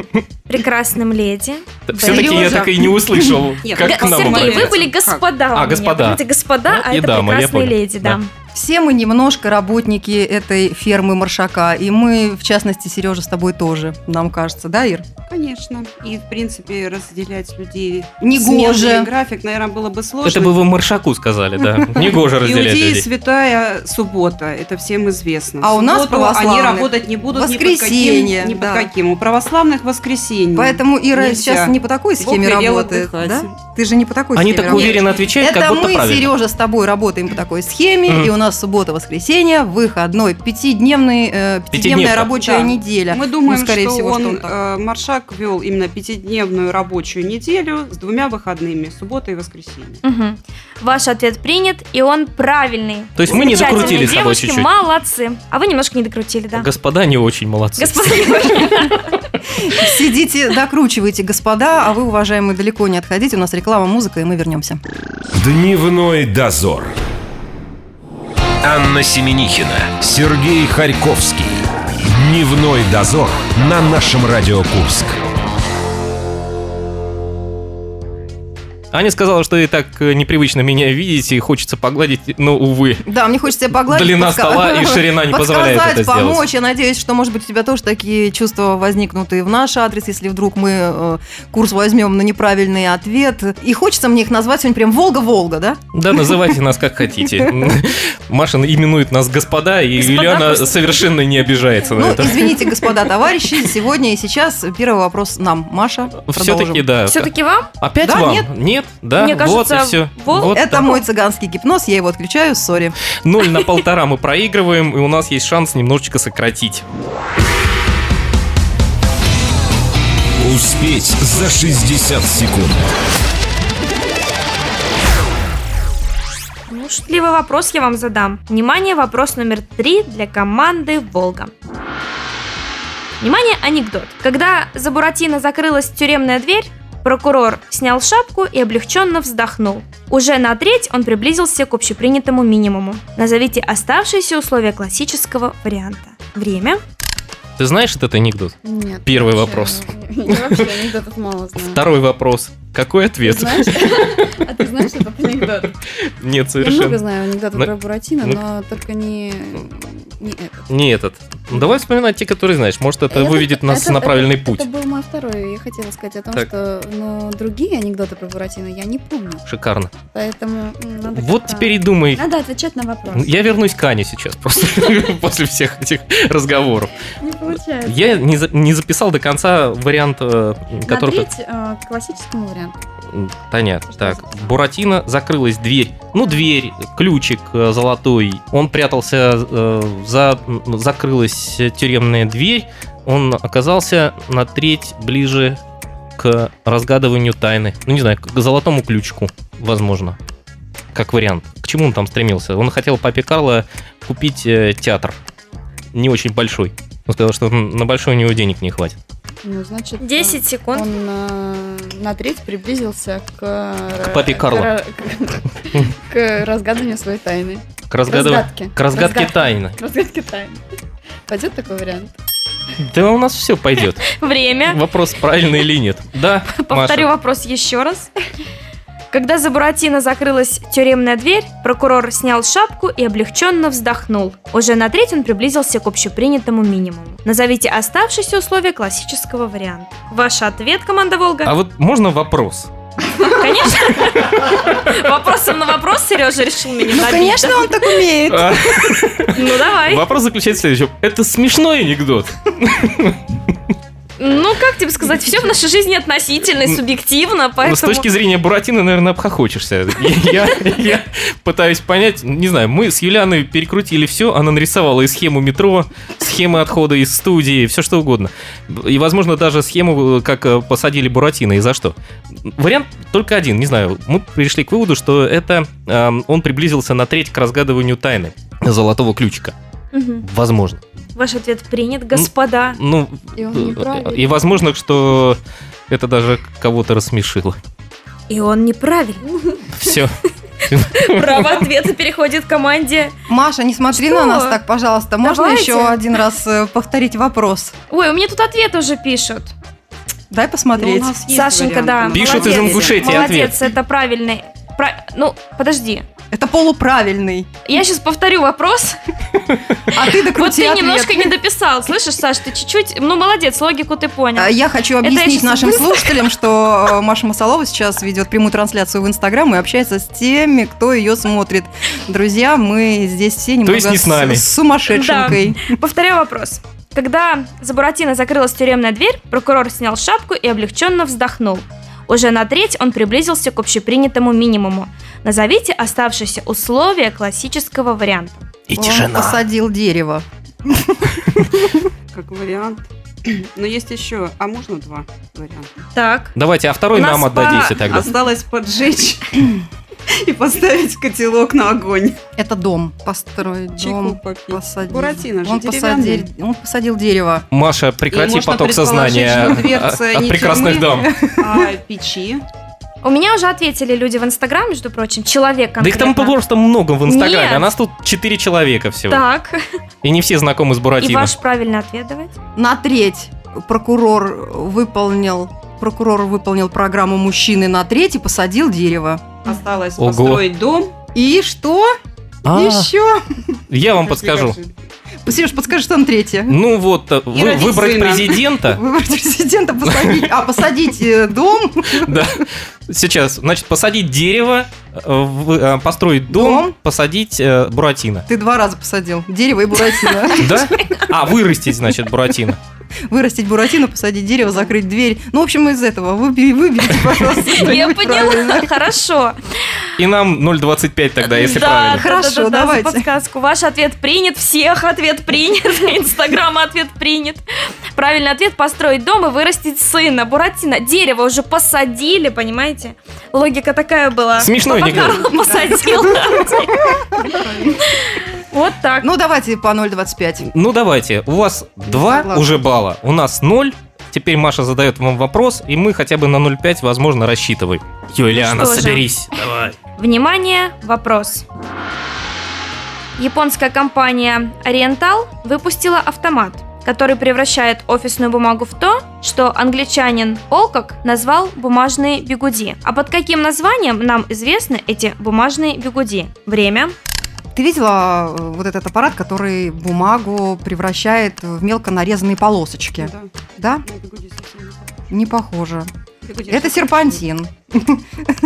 прекрасным леди. Все-таки я Сережа. так и не услышал, Нет, как Га- к нам Сергей, вы обратиться. А, были господа. у меня. господа. Вы говорите, господа, Ну, а и это дамы, я прекрасные понял. леди, да. Да. Все мы немножко работники этой фермы Маршака. И мы, в частности, Сережа, с тобой тоже, нам кажется, да, Ир? Конечно. И, в принципе, разделять людей. Негоже. Сменный график, наверное, было бы сложно. Это бы вы Маршаку сказали, да. Негоже разделять Иудеи людей. святая суббота, это всем известно. В А у нас субботу они православных работать не будут воскресенье, ни под каким, ни под да. каким. У православных воскресенье. Поэтому Ира Ну, Нельзя. сейчас не по такой Бог схеме велел работает. отдыхать. Да? Ты же не по такой Они схеме так работаешь. уверенно отвечают, Это как будто мы, правильно. Сережа, с тобой работаем по такой схеме, Мгм. и у нас суббота-воскресенье, выходной, пятидневный, э, пятидневная Пятидневка. рабочая Да. неделя. Мы думаем, Ну, скорее что, всего, он, что он так. э, Маршак вел именно пятидневную рабочую неделю с двумя выходными, суббота и воскресенье. Мгм. Ваш ответ принят, и он правильный. То есть мы не Замечательные докрутили с тобой девушки, чуть-чуть. молодцы. А вы немножко не докрутили, да. Господа не очень молодцы. Господа, девушки. Сидите, докручивайте, господа, а вы, уважаемые, далеко не отходите. У нас реклама, музыка, и мы вернемся. Дневной дозор. Анна Семенихина, Сергей Харьковский. Дневной дозор на нашем Радио Курск. Аня сказала, что и так э, непривычно меня видеть и хочется погладить, но, увы. Да, мне хочется тебя погладить. Длина подска- стола и ширина не позволяет подсказать, это помочь. сделать. Я надеюсь, что, может быть, у тебя тоже такие чувства возникнут и в наш адрес, если вдруг мы э, курс возьмем на неправильный ответ. И хочется мне их назвать сегодня прям «Волга-Волга», да? Да, называйте нас как хотите. Маша именует нас господа, и Господа Юлиана просто- совершенно не обижается на Ну, это. извините, господа, товарищи, сегодня и сейчас первый вопрос нам. Маша, Все-таки продолжим. да. Все-таки вам? Опять Да, вам? нет. Нет, да, Мне вот и кажется, все. вот Это мой цыганский гипноз, я его отключаю, сори. Ноль на полтора мы проигрываем, и у нас есть шанс немножечко сократить. Успеть за 60 секунд. Ну, шутливый вопрос я вам задам. Внимание, вопрос номер три для команды «Волга». Внимание, анекдот. Когда за Буратино закрылась тюремная дверь, прокурор снял шапку и облегченно вздохнул. Уже на треть он приблизился к общепринятому минимуму. Назовите оставшиеся условия классического варианта. Время. Ты знаешь этот анекдот? Нет. Первый вообще, вопрос. Я вообще анекдотов мало знаю. Второй вопрос. Какой Ты ответ? знаешь? А ты знаешь этот анекдот? Нет, Я много совершенно. знаю анекдотов Ну, про Буратино, ну- но только не... не этот. Не этот. Ну, Давай вспоминать те, которые знаешь. Может, это выведет нас это- на правильный это- путь. Это был мой второй. Я хотела сказать о том, Так. что ну, другие анекдоты про Буратино я не помню. Шикарно. Поэтому м, надо Вот как-то- теперь и думай. Надо отвечать на вопрос. Я вернусь к Ане сейчас, просто после всех этих разговоров. Не получается. Я не, за- не записал до конца вариант, э, На который... треть, э, к классическому варианту. М, Таня, так, Буратино, закрылась дверь. Ну, дверь, ключик э, золотой. Он прятался, э, за, м, закрылась э, тюремная дверь. Он оказался на треть ближе к разгадыванию тайны. Ну, не знаю, к золотому ключику, возможно. Как вариант. К чему он там стремился? Он хотел папе Карло купить э, театр. Не очень большой. Он сказал, что м, на большой у него денег не хватит. Ну, значит, 10 секунд. Он э, на треть приблизился к... К папе Карло. к- К разгадыванию своей тайны. К, разгадыва- Разгадке. к разгадке Разгадке. тайны. К разгадке тайны. Пойдет такой вариант? Да у нас все пойдет. Время. Вопрос, правильно или нет. Да, Э? Повторю Маша. вопрос еще раз. Когда за Буратино закрылась тюремная дверь, прокурор снял шапку и облегченно вздохнул. Уже на треть он приблизился к общепринятому минимуму. Назовите оставшиеся условия классического варианта. Ваш ответ, команда Волга? А вот можно вопрос? Конечно. Вопросом на вопрос Сережа решил меня Ну, набить, конечно, он так умеет. А, да? Ну, давай. Вопрос заключается в следующем. Это смешной анекдот. Ну, как тебе сказать, все в нашей жизни относительно и субъективно, Ну, С поэтому... точки зрения Буратино, наверное, обхохочешься. Я, я пытаюсь понять, не знаю, мы с Юлианой перекрутили все, она нарисовала и схему метро, схемы отхода из студии, все что угодно. И, возможно, даже схему, э, как э, посадили Буратино и за что. Вариант только один, не знаю. Мы пришли к выводу, что это эм, он приблизился на треть к разгадыванию тайны золотого ключика. Мгм. Возможно. Ваш ответ принят, господа. Ну, И он неправильный. и возможно, что это даже кого-то рассмешило. И он неправильный. Все. Право ответа переходит команде. Маша, не смотри Что? на нас так, пожалуйста. Можно Давайте. еще один раз э, повторить вопрос? Ой, у меня тут ответы уже пишут. Дай посмотреть. Ну, у нас есть Сашенька, да. варианты. Пишут из молодец. Ингушетии Молодец, это правильный. Пра- Ну, подожди. Это полуправильный. Я сейчас повторю вопрос. А ты докрути Вот ты ответ. немножко не дописал, слышишь, Саш, ты чуть-чуть... Ну, молодец, логику ты понял. А Я хочу я объяснить щас нашим слушателям, что э, Маша Масалова сейчас ведет прямую трансляцию в Инстаграм и общается с теми, кто ее смотрит. Друзья, мы здесь все немного есть не с с- нами. с сумасшедшенкой. Повторяю вопрос. Когда за Буратино закрылась тюремная дверь, прокурор снял шапку и облегченно вздохнул. Уже на треть он приблизился к общепринятому минимуму. Назовите оставшиеся условия классического варианта. И Он посадил дерево. Как вариант. Но есть еще, а можно два варианта? А, Так. Давайте, а второй У нас нам отдадите по- тогда. Осталось поджечь и поставить котелок на огонь. Это дом. Построить Чайку дом. попить. Посадил. Буратино же он, деревянный. посадил, он посадил дерево. Маша, прекрати можно поток предположить, сознания что дверца от- от не прекрасных дам. тюрьмы. А печи? У меня уже ответили люди в Инстаграм, между прочим, человек Да их там конкретно. просто много в Инстаграме, Нет. а нас тут 4 человека всего. Так, И не все знакомы с и Буратино. ваш правильный ответ давайте. На треть прокурор выполнил прокурор выполнил программу мужчины на треть и посадил дерево. Осталось Ого. построить дом. И что? А, Еще? Я вам подскажу. Сереж, подскажи, что на третье? Ну вот, э, вы- родить выбрать сына. президента. Выбрать президента, посадить, а посадить э, дом, Да. Сейчас, значит, посадить дерево, э, в- э, построить дом, Дом. посадить э, Буратино. ты два раза посадил. Дерево и буратино. Да? А, вырастить, значит, Буратино. Вырастить буратино, посадить дерево, закрыть дверь. Ну, в общем, из этого. Выбери- Выберите, пожалуйста. Я что-нибудь правильное. поняла, хорошо. И нам 0,25 тогда, если да, правильно. да, да, Хорошо, да, да, давайте. За подсказку. Ваш ответ принят, всех ответ принят, Инстаграм ответ принят. Правильный ответ – построить дом и вырастить сына. Буратино, дерево уже посадили, понимаете? Логика такая была. Смешной Папа анекдот. Карло посадил. Вот так. Ну, давайте по 0,25. Ну давайте, у вас два Согласна. уже балла, у нас 0. Теперь Маша задает вам вопрос, и мы хотя бы на 0,5, возможно, рассчитываем. Юлиана, что же. соберись. Давай. Внимание, вопрос. Японская компания Oriental выпустила автомат, который превращает офисную бумагу в то, что англичанин Олкок назвал бумажные бигуди. А под каким названием нам известны эти бумажные бигуди? Время. Ты видела э, вот этот аппарат, который бумагу превращает в мелко нарезанные полосочки? Да. Да? Ну, бигуди совсем не так. Не похоже. Бигуди Это совсем серпантин.